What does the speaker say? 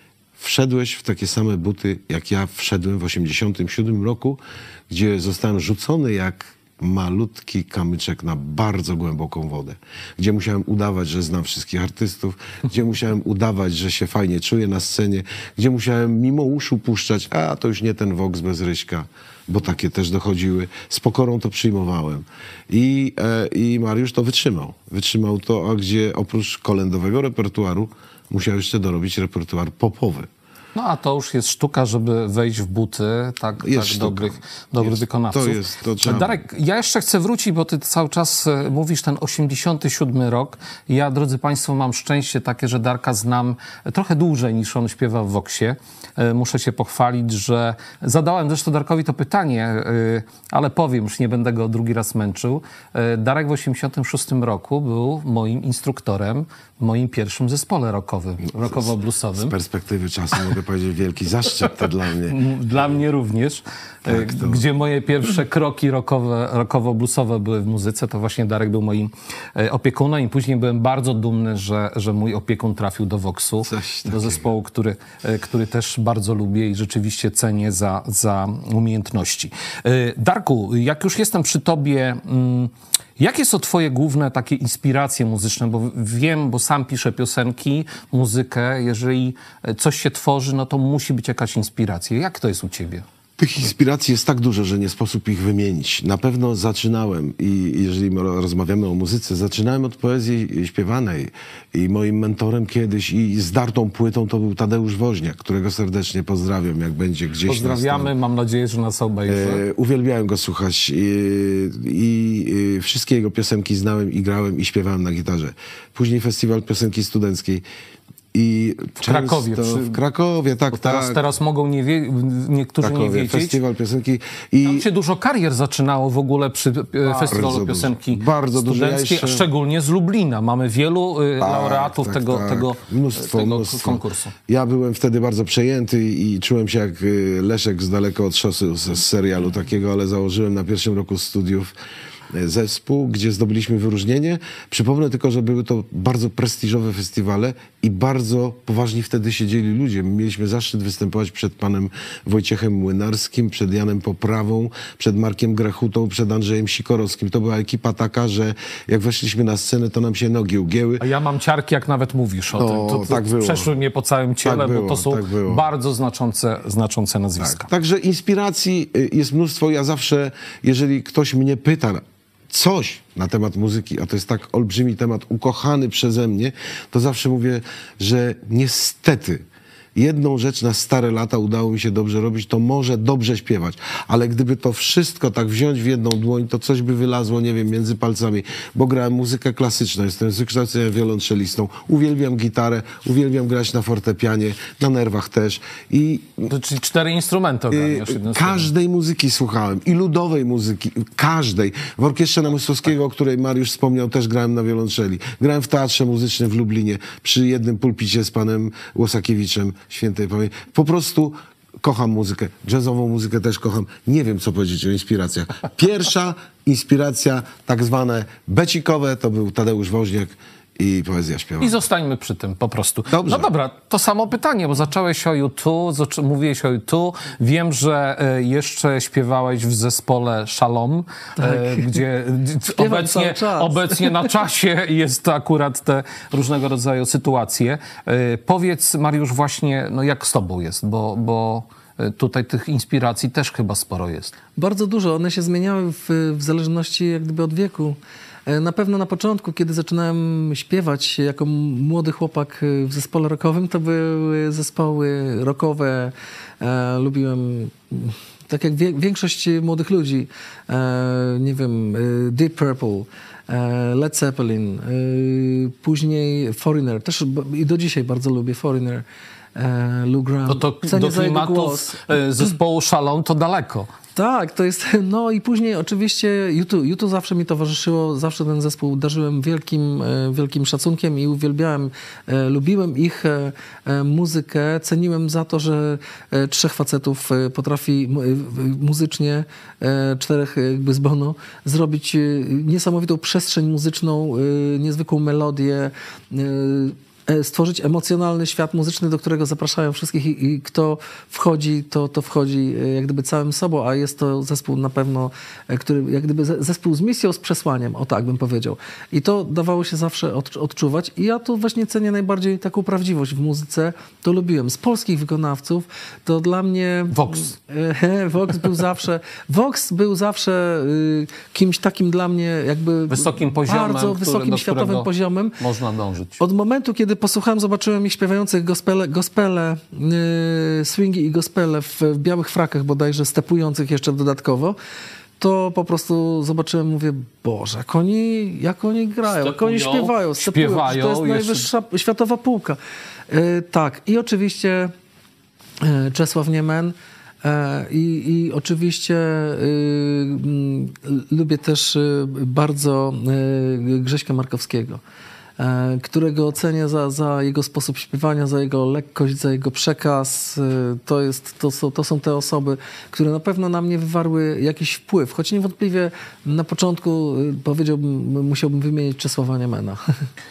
wszedłeś w takie same buty, jak ja wszedłem w 87 roku, gdzie zostałem rzucony jak malutki kamyczek na bardzo głęboką wodę, gdzie musiałem udawać, że znam wszystkich artystów, gdzie musiałem udawać, że się fajnie czuję na scenie, gdzie musiałem mimo uszu puszczać, a to już nie ten Vox bez Ryśka, bo takie też dochodziły. Z pokorą to przyjmowałem. I, e, i Mariusz to wytrzymał. Wytrzymał to, a gdzie oprócz kolędowego repertuaru musiał jeszcze dorobić repertuar popowy. No a to już jest sztuka, żeby wejść w buty tak, tak dobrych, dobrych Jest. wykonawców. To jest- to trzeba- Darek, ja jeszcze chcę wrócić, bo ty cały czas e, mówisz ten 87 rok. Ja, drodzy Państwo, mam szczęście takie, że Darka znam trochę dłużej niż on śpiewa w Woksie. E, Muszę się pochwalić, że zadałem zresztą Darkowi to pytanie, e, ale powiem, już nie będę go drugi raz męczył. Darek w 86 roku był moim instruktorem w moim pierwszym zespole rockowym, Z rockowo-bluesowym. perspektywy czasu mogę powiedzieć wielki zaszczyt to dla mnie. Dla mnie również. e, Tak, to- Gdzie moje pierwsze kroki rockowe, rockowo-bluesowe były w muzyce, to właśnie Darek był moim e, opiekunem i później byłem bardzo dumny, że, że mój opiekun trafił do Voxu, do zespołu, który, e, który też bardzo lubię i rzeczywiście cenię za, za umiejętności. E, Darku, jak już jestem przy tobie, mm, jakie są twoje główne takie inspiracje muzyczne? Bo wiem, bo sam piszę piosenki, muzykę. Jeżeli e, coś się tworzy, no to musi być jakaś inspiracja. Jak to jest u ciebie? Tych inspiracji jest tak dużo, że nie sposób ich wymienić. Na pewno zaczynałem i jeżeli ro- rozmawiamy o muzyce, zaczynałem od poezji śpiewanej i moim mentorem kiedyś i zdartą płytą to był Tadeusz Woźniak, którego serdecznie pozdrawiam, jak będzie gdzieś Pozdrawiamy, mam nadzieję, że nas obejrzy. E, uwielbiałem go słuchać i, i, i wszystkie jego piosenki znałem i grałem i śpiewałem na gitarze. Później festiwal piosenki studenckiej. I w Krakowie, przy- w Krakowie, tak, Teraz, tak. teraz mogą nie wie, niektórzy nie Krakowie, wiedzieć. festiwal piosenki i Tam się dużo karier zaczynało w ogóle przy e, festiwalu dużo. piosenki Bardzo studenckiej, jeszcze- szczególnie z Lublina. Mamy wielu e, Tak, laureatów tak, tego, tak. tego, mnóstwo, tego mnóstwo. konkursu. Ja byłem wtedy bardzo przejęty i czułem się jak y, Leszek z daleko od szosy z, serialu takiego, ale założyłem na pierwszym roku studiów e, zespół, gdzie zdobyliśmy wyróżnienie. Przypomnę tylko, że były to bardzo prestiżowe festiwale i bardzo poważni wtedy siedzieli ludzie. Mieliśmy zaszczyt występować przed panem Wojciechem Młynarskim, przed Janem Poprawą, przed Markiem Grechutą, przed Andrzejem Sikorowskim. To była ekipa taka, że jak weszliśmy na scenę, to nam się nogi ugięły. A ja mam ciarki, jak nawet mówisz o No, tym. To, to tak było. Przeszły mnie po całym ciele, Tak bo było, to są tak bardzo znaczące, znaczące nazwiska. Tak. Także inspiracji y, jest mnóstwo. Ja zawsze, jeżeli ktoś mnie pyta coś na temat muzyki, a to jest tak olbrzymi temat, ukochany przeze mnie, to zawsze mówię, że niestety jedną rzecz na stare lata udało mi się dobrze robić, to może dobrze śpiewać. Ale gdyby to wszystko tak wziąć w jedną dłoń, to coś by wylazło, nie wiem, między palcami. Bo grałem muzykę klasyczną, jestem z wykształcenia wiolonczelistą, uwielbiam gitarę, uwielbiam grać na fortepianie, na nerwach też. I To, czyli cztery instrumenty ogarniasz. Każdej muzyki słuchałem i ludowej muzyki, każdej. W Orkiestrze Namysłowskiego, o której Mariusz wspomniał, też grałem na wiolonczeli. Grałem w Teatrze Muzycznym w Lublinie przy jednym pulpicie z panem Łosakiewiczem, świętej pamięci. Po prostu kocham muzykę. Jazzową muzykę też kocham. Nie wiem, co powiedzieć o inspiracjach. Pierwsza inspiracja, tak zwane becikowe, to był Tadeusz Woźniak i poezja śpiewana. I zostańmy przy tym po prostu. Dobrze. No dobra, to samo pytanie, bo zacząłeś o YouTube, zaczą- mówiłeś o YouTube. Wiem, że e, jeszcze śpiewałeś w zespole Shalom, e, gdzie d- Śpiewam obecnie, obecnie na czasie jest akurat te różnego rodzaju sytuacje. E, Powiedz, Mariusz, właśnie, no jak z tobą jest, bo, bo tutaj tych inspiracji też chyba sporo jest. Bardzo dużo. One się zmieniały w, w zależności jak gdyby od wieku. E, Na pewno na początku, kiedy zaczynałem śpiewać jako młody chłopak e, w zespole rockowym, to były zespoły rockowe. E, lubiłem, tak jak większość młodych ludzi, nie wiem, Deep Purple, Led Zeppelin, później Foreigner. Też i do dzisiaj bardzo lubię Foreigner. Lou Graham. No to do klimatów zespołu Shalom to daleko. Tak, to jest. No i później oczywiście YouTube, YouTube zawsze mi towarzyszyło, zawsze ten zespół darzyłem wielkim, e, wielkim szacunkiem i uwielbiałem, e, lubiłem ich e, muzykę, ceniłem za to, że trzech facetów potrafi muzycznie, czterech jakby z Bono, zrobić niesamowitą przestrzeń muzyczną, niezwykłą melodię. E, stworzyć emocjonalny świat muzyczny, do którego zapraszają wszystkich i, i kto wchodzi, to, to wchodzi e, jak gdyby całym sobą, a jest to zespół na pewno, e, który jak gdyby ze- zespół z misją, z przesłaniem, o tak bym powiedział. I to dawało się zawsze od, odczuwać i ja tu właśnie cenię najbardziej taką prawdziwość w muzyce, to lubiłem. Z polskich wykonawców to dla mnie... Vox. Vox był zawsze, Vox był zawsze y, kimś takim dla mnie jakby... Wysokim poziomem, Bardzo który- wysokim do światowym poziomem. Można dążyć. Od momentu, kiedy posłuchałem, zobaczyłem ich śpiewających gospele, gospele yy, swingi i gospele w, w białych frakach bodajże, stepujących jeszcze dodatkowo, to po prostu zobaczyłem, mówię, Boże, jak oni, jak oni grają, jak oni Stepują, śpiewają, stepują. śpiewają, to jest jeszcze- najwyższa światowa półka. Yy, tak, i oczywiście e, Czesław Niemen. E, I, I oczywiście y, lubię też y, bardzo y, Grześka Markowskiego, którego ocenię za, za jego sposób śpiewania, za jego lekkość, za jego przekaz. Y, To, jest, to, są, to są te osoby, które na pewno na mnie wywarły jakiś wpływ, choć niewątpliwie na początku y, powiedziałbym, musiałbym wymienić Czesława Niemena.